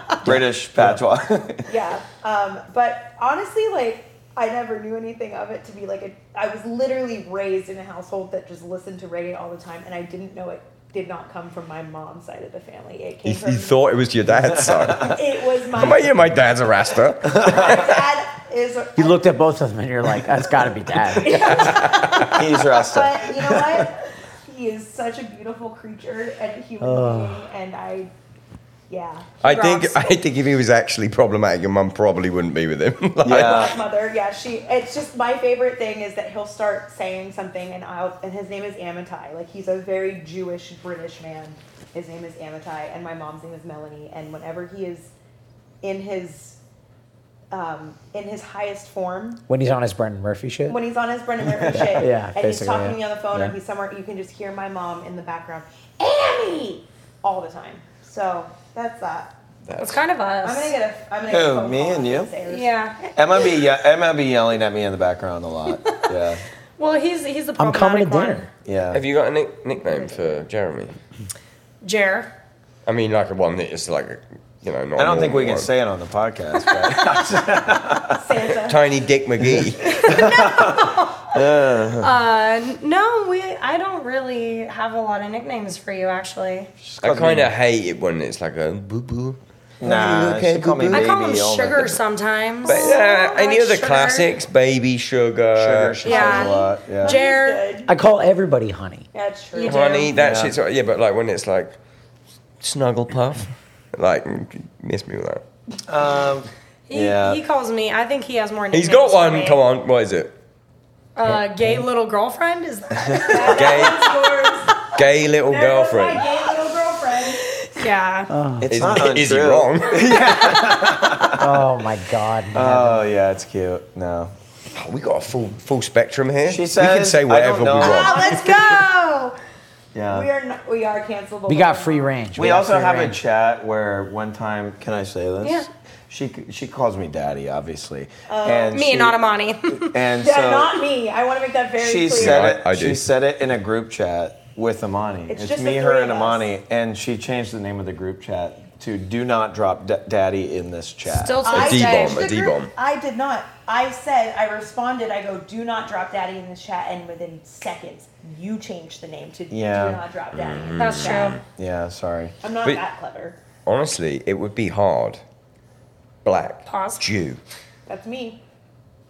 British patois. yeah. Um, but honestly, like I never knew anything of it to be like a, I was literally raised in a household that just listened to reggae all the time, and I didn't know it did not come from my mom's side of the family. It you, came from you thought it was your dad's side. it was my Am I here? My dad's a rasta. dad is. You looked at both of them and you're like, that's got to be dad. He's Rasta. But you know what? he is such a beautiful creature and human being, and I, yeah. he I think rocks. I think if he was actually problematic, your mum probably wouldn't be with him. Like, Yeah. Black mother, yeah, she. It's just my favorite thing is that he'll start saying something, and I'll. And his name is Amitai. Like he's a very Jewish British man. His name is Amitai, and my mom's name is Melanie. And whenever he is in his, um, in his highest form, when he's on his Brendan Murphy shit. when he's on his Brendan Murphy shit, Yeah, and he's basically, talking yeah. to me on the phone, Yeah. or he's somewhere, you can just hear my mom in the background, Amy, all the time. So that's that. It's kind of us. I'm gonna get a. I'm gonna Who, get a phone me call and you? upstairs. yeah. Emma be, ye- Emma be yelling at me in the background a lot. Yeah. Well, he's he's the I'm coming to problematic dinner. Yeah. Have you got a nick- nickname for Jeremy? one. Jer. I mean, like a one that is like, a, you know, not. I don't think we can say say it on the podcast. But Santa. Tiny Dick McGee. Uh, no, we. I don't really have a lot of nicknames for you, actually. I kind of hate it when it's like a boo boo. nah, Okay, she called me boo-boo. I baby. call him all the- sugar sometimes. But uh, I any like other sugar. classics? Baby Sugar, Sugar, she Yeah. says a lot. Yeah. Jer. Good. I call everybody honey. That's true. You do. Honey, that Yeah. shit's all- yeah. But like when it's like Snuggle Puff, like mm, miss me with that. Um, He, Yeah. he calls me. I think he has more. He's Nicknames got for one. me. Come on, what is it? Uh, gay little girlfriend is that? Gay, gay little There goes my girlfriend. gay little girlfriend. yeah. it's Is, not is he untrue. wrong? Oh my God. Oh yeah, it's cute. No, we got a full full spectrum here. She we can says, I say don't whatever we know. want. Ah, let's go. yeah. We are not, we are cancelable. we got free range. We got also free have a range. chat where one time, can I say this? Yeah. She she calls me daddy, obviously. Uh, and Me she, and Automani. And Yeah, so not me. I want to make that very she clear. said Yeah, it. I- I she do. said it in a group chat with Amani. It's It's, just me, the her, three and of us. Amani, and she changed the name of the group chat to "Do not drop da- daddy in this chat." Still to I this D-bomb, day. a the group- D-bomb. I did not. I said I responded. I go, do not drop daddy in this chat, and within seconds, you changed the name to Yeah. Mm-hmm. do not drop daddy. in this That's chat." true. yeah, sorry. I'm not But- that clever. Honestly, it would be hard. Black Pause. Jew. That's me.